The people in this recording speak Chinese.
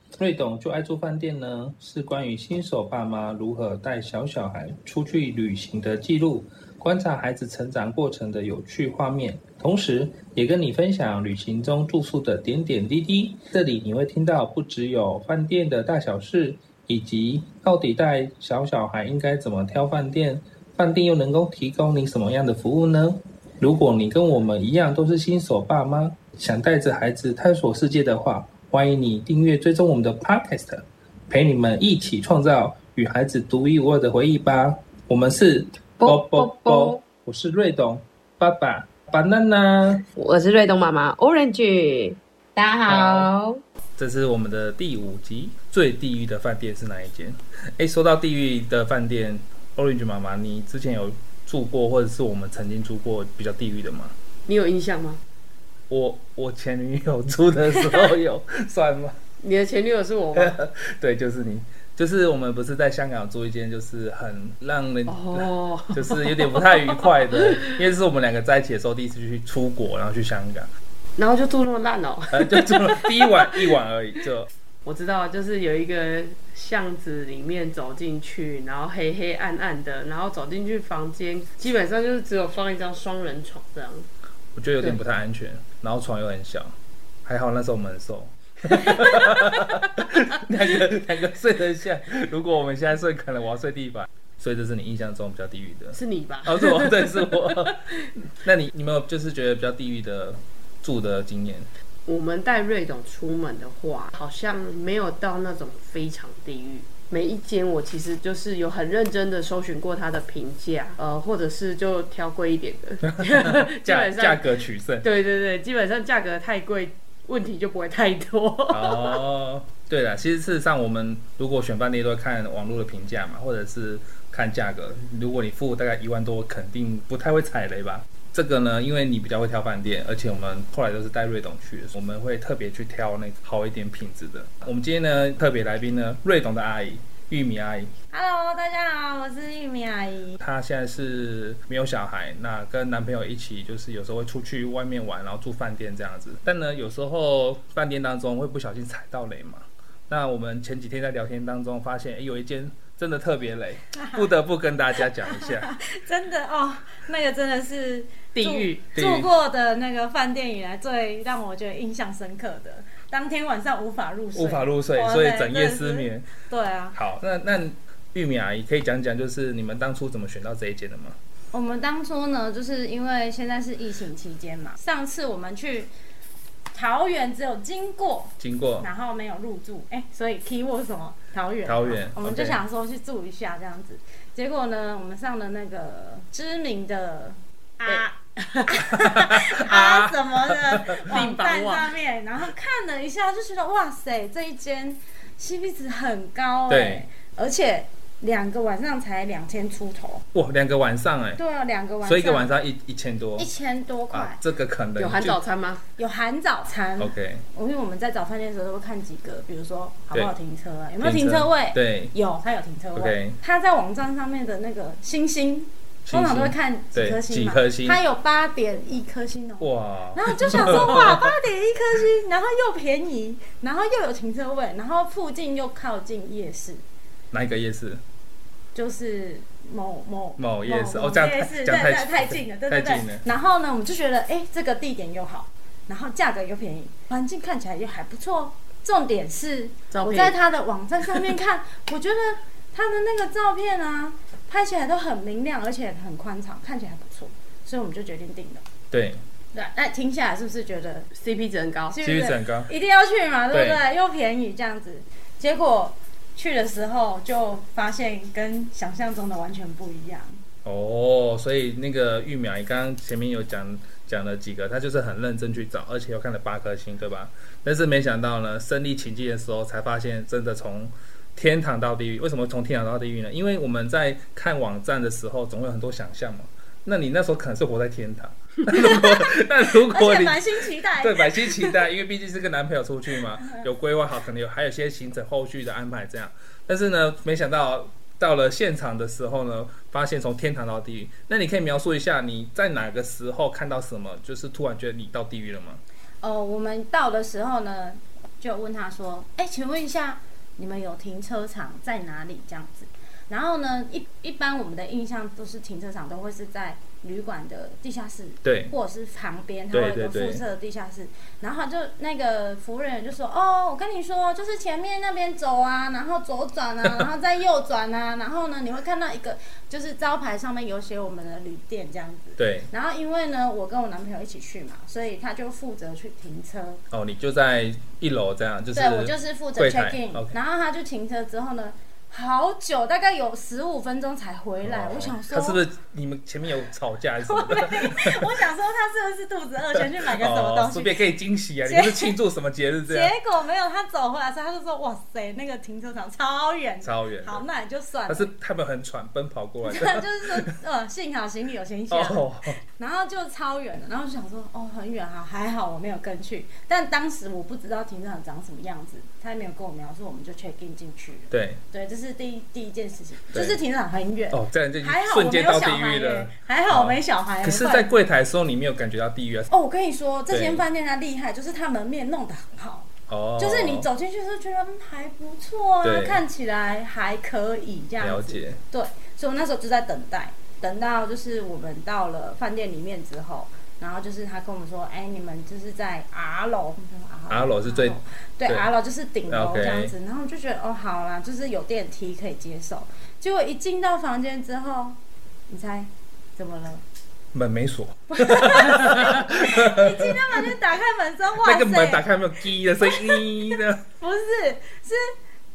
瑞董就爱住饭店呢，是关于新手爸妈如何带小小孩出去旅行的记录，观察孩子成长过程的有趣画面，同时也跟你分享旅行中住宿的点点滴滴。这里你会听到不只有饭店的大小事，以及到底带小小孩应该怎么挑饭店，饭店又能够提供你什么样的服务呢？如果你跟我们一样都是新手爸妈，想带着孩子探索世界的话，欢迎你订阅追踪我们的 Podcast，陪你们一起创造与孩子独一无二的回忆吧。我们是啵啵啵啵，我是瑞董爸爸 banana，我是瑞东妈妈 Orange，大家好。这是我们的第五集，最地狱的饭店是哪一间？诶，说到地狱的饭店，Orange 妈妈，你之前有住过，或者是我们曾经住过比较地狱的吗？你有印象吗？我我前女友住的时候有 算吗？你的前女友是我吗？对，就是你，就是我们不是在香港住一间，就是很让人、哦，就是有点不太愉快的，因为是我们两个在一起的时候第一次去出国，然后去香港，然后就住那么烂哦。呃，就住了第一晚一晚而已，就我知道，就是有一个巷子里面走进去，然后黑黑暗暗的，然后走进去房间，基本上就是只有放一张双人床这样。我觉得有点不太安全，然后床又很小，还好那时候我们很瘦。 两个两个睡得下，如果我们现在睡，可能我要睡地板，所以这是你印象中比较地狱的。是你吧？ 哦，是我，对，是我。那你你们有就是觉得比较地狱的住的经验？我们带瑞董出门的话，好像没有到那种非常地狱。每一间我其实就是有很认真的搜寻过它的评价，呃，或者是就挑贵一点的，基价本价上格取胜。对对对，基本上价格太贵，问题就不会太多。哦，对了，其实事实上我们如果选饭店都会看网络的评价嘛，或者是看价格。如果你付大概一万多，肯定不太会踩雷吧。这个呢，因为你比较会挑饭店，而且我们后来都是带瑞董去的，我们会特别去挑那个好一点品质的。我们今天呢，特别来宾呢，瑞董的阿姨，玉米阿姨， Hello，大家好，我是玉米阿姨。她现在是没有小孩，那跟男朋友一起，就是有时候会出去外面玩，然后住饭店这样子。但呢，有时候饭店当中会不小心踩到雷嘛。那我们前几天在聊天当中发现，诶哎有一间真的特别 雷，不得不跟大家讲一下。真的哦，那个真的是地狱地狱住过的那个饭店以来最让我觉得印象深刻的，当天晚上无法入睡，无法入睡，哇所以那整夜失眠。对啊，好，那那玉米阿姨可以讲讲，就是你们当初怎么选到这一间的吗？我们当初呢，就是因为现在是疫情期间嘛，上次我们去桃园只有经过，经过然后没有入住，哎、所以 key 我什么桃园，桃园我们就 OK 想说去住一下这样子。结果呢，我们上了那个知名的 啊啊什么的网站上面，然后看了一下，就觉得哇塞，这一间 CP 值很高哎、对而且两个晚上才两千出头，哇，两个晚上哎、对啊，两个晚上，所以一个晚上一一千多一千多块，啊，这个可能有含就早餐吗？有含早餐。 OK，因为我们在找饭店的时候都会看几个，比如说好不好停车啊，有有没有停车位？对，有，它有停车位。 OK 它在网站上面的那个星星，通常都会看几颗对星嘛，几颗星它有八点一颗星哦、哇，然后就想说，哇， 八点一颗星，然后又便宜，然后又有停车位，然后附近又靠近夜市，哪一个夜市？就是某某某夜市某哦这样某太夜市，对这样太对，太近了，对太对近了对。然后呢，我们就觉得，哎，这个地点又好，然后价格又便宜，环境看起来又还不错。哦重点是，照我片在他的网站上面看，我觉得他的那个照片啊，拍起来都很明亮，而且很宽敞，看起来还不错，所以我们就决定定了。对，对，哎，听下来是不是觉得 CP 值很高，是不几率很高。一定要去嘛，对不对？对又便宜这样子，结果去的时候就发现跟想象中的完全不一样。哦，所以那个玉苗，你刚刚前面有讲讲了几个，他就是很认真去找，而且又看了八颗星，对吧？但是没想到呢，身临其境的时候才发现，真的从天堂到地狱。为什么从天堂到地狱呢？因为我们在看网站的时候，总会有很多想象嘛。那你那时候可能是活在天堂， 那如果那如果而且你满心期 待。对，满心期待，因为毕竟是跟男朋友出去嘛，有规划好，可能有还有些行程后续的安排这样。但是呢，没想到到了现场的时候呢，发现从天堂到地狱。那你可以描述一下你在哪个时候看到什么，就是突然觉得你到地狱了吗？哦，我们到的时候呢，就问他说：“哎，请问一下，你们有停车场在哪里？”这样子。然后呢，一一般我们的印象都是停车场都会是在旅馆的地下室，对，或者是旁边，它对会有一个对对附设的地下室。然后他就那个服务人员就说：“哦，我跟你说，就是前面那边走啊，然后左转啊，然后再右转啊，然后呢，你会看到一个就是招牌上面有写我们的旅店这样子。对，然后因为呢，我跟我男朋友一起去嘛，所以他就负责去停车，哦，你就在一楼这样，就是对我就是负责柜台 check in，、 ，OK 然后他就停车之后呢，好久，大概有十五分钟才回来。哦我想说，他是不是你们前面有吵架还是什么的？ 我想说他是不是肚子饿，先去买个什么哦，东顺西？便可以惊喜啊！你结们是庆祝什么节日这样？结果没有，他走回来的时候，他就说：“哇塞，那个停车场超远。”超远的，好，那也就算但了。是他们很喘，奔跑过来的。他 就是说，呃，幸好行李有先下，哦，然后就超远了，然后就想说，哦，很远哈，还好我没有跟去。但当时我不知道停车场长什么样子，他也没有跟我描述，我们就 check in 进去了。对，对，这是第一第一件事情，就对是停车场很远，哦，这样就还好我瞬没间到有小地孩狱了耶。，还好我没小孩耶。可是，不在然柜台的时候，你没有感觉到地狱啊？哦，我跟你说，这对间饭店它厉害，就是它门面弄得很好，哦，就是你走进去的时候觉得嗯还不错啊对，看起来还可以这样子。了解，对，所以我那时候就在等待，等到就是我们到了饭店里面之后，然后就是他跟我们说，哎、你们就是在 R 楼， R 楼是最对对 R 楼就是顶楼 OK 这样子，然后我就觉得哦好啦，就是有电梯可以接受。结果一进到房间之后，你猜怎么了？门没锁，一进到房间打开门之后，哇 塞，那个门打开没有滴的声音 呢？不是是